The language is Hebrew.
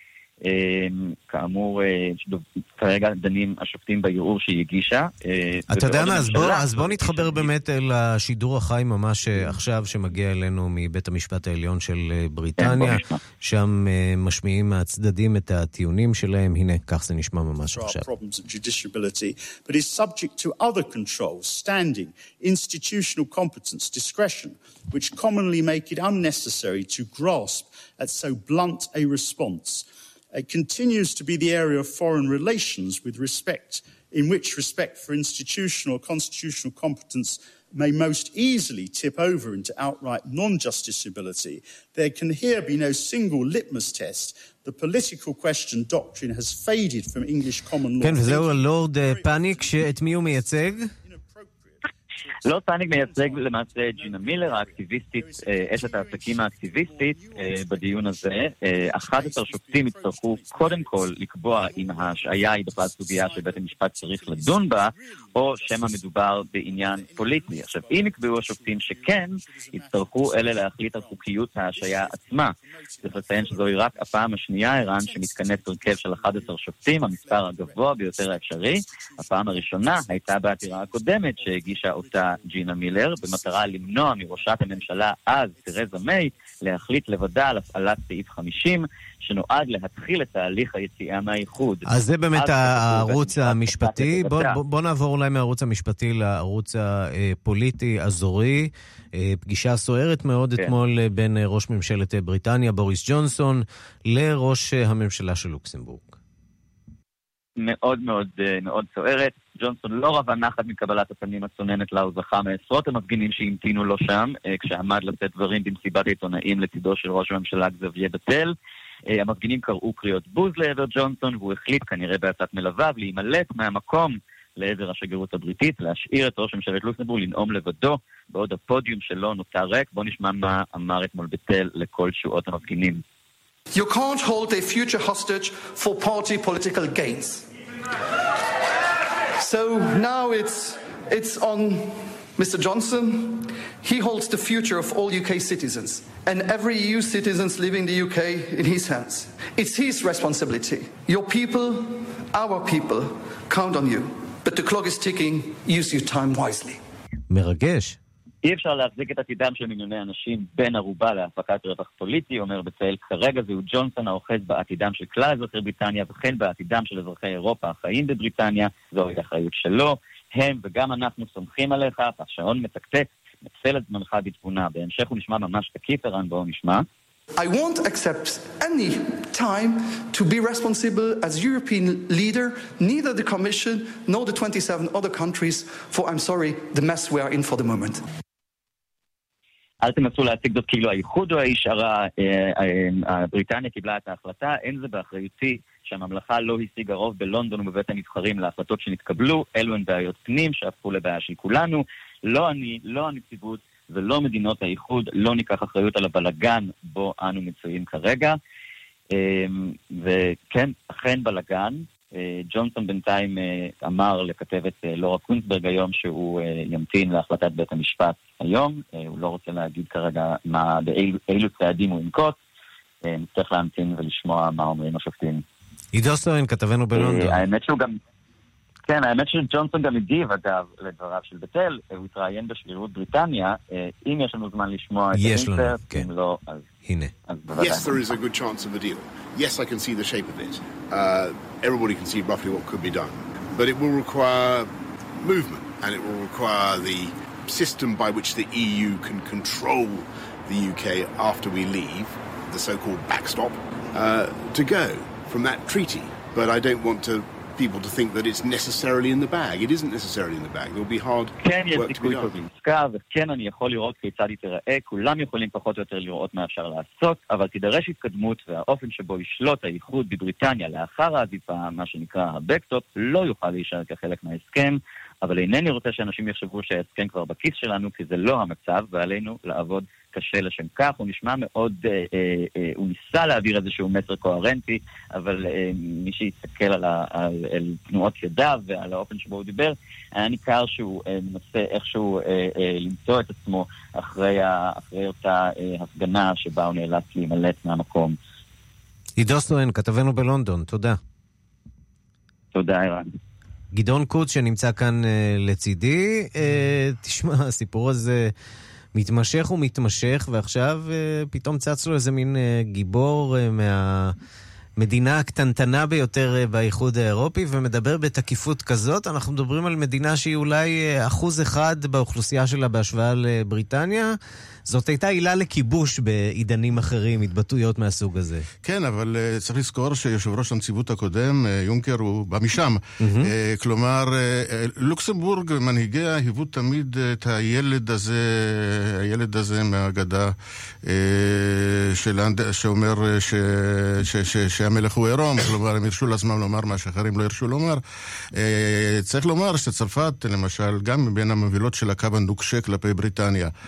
כאמור, כרגע דנים השופטים בערעור שהיא הגישה. אתה יודע מה, אז בוא, אז בוא נתחבר באמת אל השידור החי ממש עכשיו, שמגיע אלינו מבית המשפט העליון של בריטניה. שם משמיעים מהצדדים את הטיעונים שלהם. הנה, כך זה נשמע ממש עכשיו. But is subject to other controls, standing, institutional competence, discretion, which commonly make it unnecessary to grasp at so blunt a response. It continues to be the area of foreign relations with respect, in which respect for institutional or constitutional competence may most easily tip over into outright non justiciability, there can here be no single litmus test. The political question doctrine has faded from English common law. כן, וזהו הלורד פאניק, שאת מי הוא מייצג? לא פאניק מייצג למעשה ג'ינה מילר, האקטיביסטית, אשת העסקים האקטיביסטית בדיון הזה. 11 שופטים יצטרכו קודם כל לקבוע אם ההשעיה היא בכלל סוגיה שבית המשפט צריך לדון בה, או שמא מדובר בעניין פוליטי. עכשיו, אם יקבעו השופטים שכן, יצטרכו אלה להחליט על חוקיות ההשעיה עצמה. צריך לציין שזוהי רק הפעם השנייה, ערן, שמתכנס הרכב של 11 שופטים, המספר הגבוה ביותר האפשרי. הפעם הראשונה הייתה בעתירה הקודמת שהגישה אותה ג'ינה מילר, במטרה למנוע מראשת הממשלה אז, תרזה מיי, להחליט לבדה על הפעלת סעיף 50, שנועד להתחיל את תהליך היציאה מהאיחוד. אז זה באמת הערוץ המשפטי. בוא, בוא, בוא נעבור אולי מהערוץ המשפטי לערוץ הפוליטי, אזורי. פגישה סוערת מאוד כן. אתמול בין ראש ממשלת בריטניה, בוריס ג'ונסון, לראש הממשלה של לוקסמבורג. מאוד מאוד מאוד סוערת. ג'ונסון לא רבה נחת מקבלת הפנים הצוננת לה, הוא זכה מעשרות המפגינים שהמתינו לו שם, כשעמד לתת דברים במסיבת עיתונאים לצידו של ראש הממשלה גזביה בטל. המפגינים קראו קריאות בוז לעבר ג'ונסון, והוא החליט כנראה בעצת מלוויו להימלט מהמקום לעבר השגרירות הבריטית, להשאיר את ראש ממשלת לוקסנבורג לנאום לבדו, בעוד הפודיום שלו נותר ריק. בואו נשמע מה אמר אתמול בטל לכל תשואות המפגינים. You can't hold their future hostage for party political gains. So now it's, it's on Mr. Johnson. He holds the future of all UK citizens and every EU citizens living in the UK in his hands. It's his responsibility. Your people, our people, count on you. But the clock is ticking. Use your time wisely. מרגש. אי אפשר להחזיק את עתידם של מיליוני אנשים בין ערובה להפקת רווח פוליטי, אומר בצלאל, כרגע זהו ג'ונסון האוחז בעתידם של כלל אזרחי בריטניה וכן בעתידם של אזרחי אירופה החיים בבריטניה, זוהי האחריות שלו. הם וגם אנחנו סומכים עליך, השעון מתקתק, נצל את זמנך בתבונה. בהמשך הוא נשמע ממש תקיף, ערן, בואו נשמע. I won't accept any time to be responsible as European leader, neither the Commission nor the 27 other countries, for I'm sorry, the mess we are in for the moment. אל תנסו להציג זאת כאילו האיחוד הוא האיש הרע, אה, אה, בריטניה קיבלה את ההחלטה, אין זה באחריותי שהממלכה לא השיגה רוב בלונדון ובבית הנבחרים להחלטות שנתקבלו, אלו הן בעיות פנים שהפכו לבעיה של כולנו. לא אני, לא הנציבות ולא מדינות האיחוד, לא ניקח אחריות על הבלגן בו אנו מצויים כרגע. אה, וכן, אכן בלגן. אה, ג'ונסון בינתיים אה, אמר לכתבת אה, לורה קונסברג היום שהוא ימתין להחלטת בית המשפט היום. הוא לא רוצה להגיד כרגע מה, באילו אילו צעדים הוא ינקוט. נצטרך להמתין ולשמוע מה אומרים השופטים. עידו סטרן, כתבנו בלונדון. האמת שהוא גם... כן, האמת שג'ונסון גם הגיב, אגב, לדבריו של בצל, הוא התראיין בשגרירות בריטניה, אם יש לנו זמן לשמוע את האינטרס, אם לא, אז... Yes, there is a good chance of a deal. Yes, I can see the shape of it. Uh, everybody can see roughly what could be done. But it will require movement, and it will require the system by which the EU can control the UK after we leave, the so-called backstop, uh, to go from that treaty. But I don't want to people to think that it's necessarily in the bag. It isn't necessarily in the bag. There will be hard כן יש work to be סיכוי. טוב לעסקה, וכן אני יכול לראות כיצד היא תיראה, כולם יכולים פחות או יותר לראות מה אפשר לעשות, אבל תידרש התקדמות והאופן שבו ישלוט האיחוד בבריטניה לאחר העדיפה, מה שנקרא הבקטופ, לא יוכל להישאר כחלק מההסכם, אבל אינני רוצה שאנשים יחשבו שההסכם כבר בכיס שלנו, כי זה לא המצב, ועלינו לעבוד קשה לשם כך. הוא נשמע מאוד, אה, אה, אה, הוא ניסה להעביר איזשהו מסר קוהרנטי, אבל אה, מי שיסתכל על, ה, על, על תנועות ידיו ועל האופן שבו הוא דיבר, היה ניכר שהוא אה, מנסה איכשהו אה, אה, למצוא את עצמו אחרי, ה, אחרי אותה אה, הפגנה שבה הוא נאלץ להימלט מהמקום. עידו סטרן, כתבנו בלונדון, תודה. תודה, ערן. גדעון קוץ שנמצא כאן אה, לצידי, אה, תשמע, הסיפור הזה מתמשך ומתמשך, ועכשיו אה, פתאום צץ לו איזה מין אה, גיבור אה, מהמדינה הקטנטנה ביותר באיחוד האירופי, ומדבר בתקיפות כזאת. אנחנו מדברים על מדינה שהיא אולי אחוז אחד באוכלוסייה שלה בהשוואה לבריטניה. זאת הייתה עילה לכיבוש בעידנים אחרים, התבטאויות מהסוג הזה. כן, אבל uh, צריך לזכור שיושב ראש הנציבות הקודם, uh, יונקר, הוא בא משם. Mm-hmm. Uh, כלומר, uh, לוקסמבורג, מנהיגיה היוו תמיד uh, את הילד הזה, הילד הזה מהאגדה uh, של, אנד- שאומר uh, ש, ש, ש, שהמלך הוא עירום, כלומר, הם הרשו לעצמם לומר מה שאחרים לא הרשו לומר. Uh, צריך לומר שצרפת, למשל, גם מבין המובילות של הקו הנוקשה כלפי בריטניה.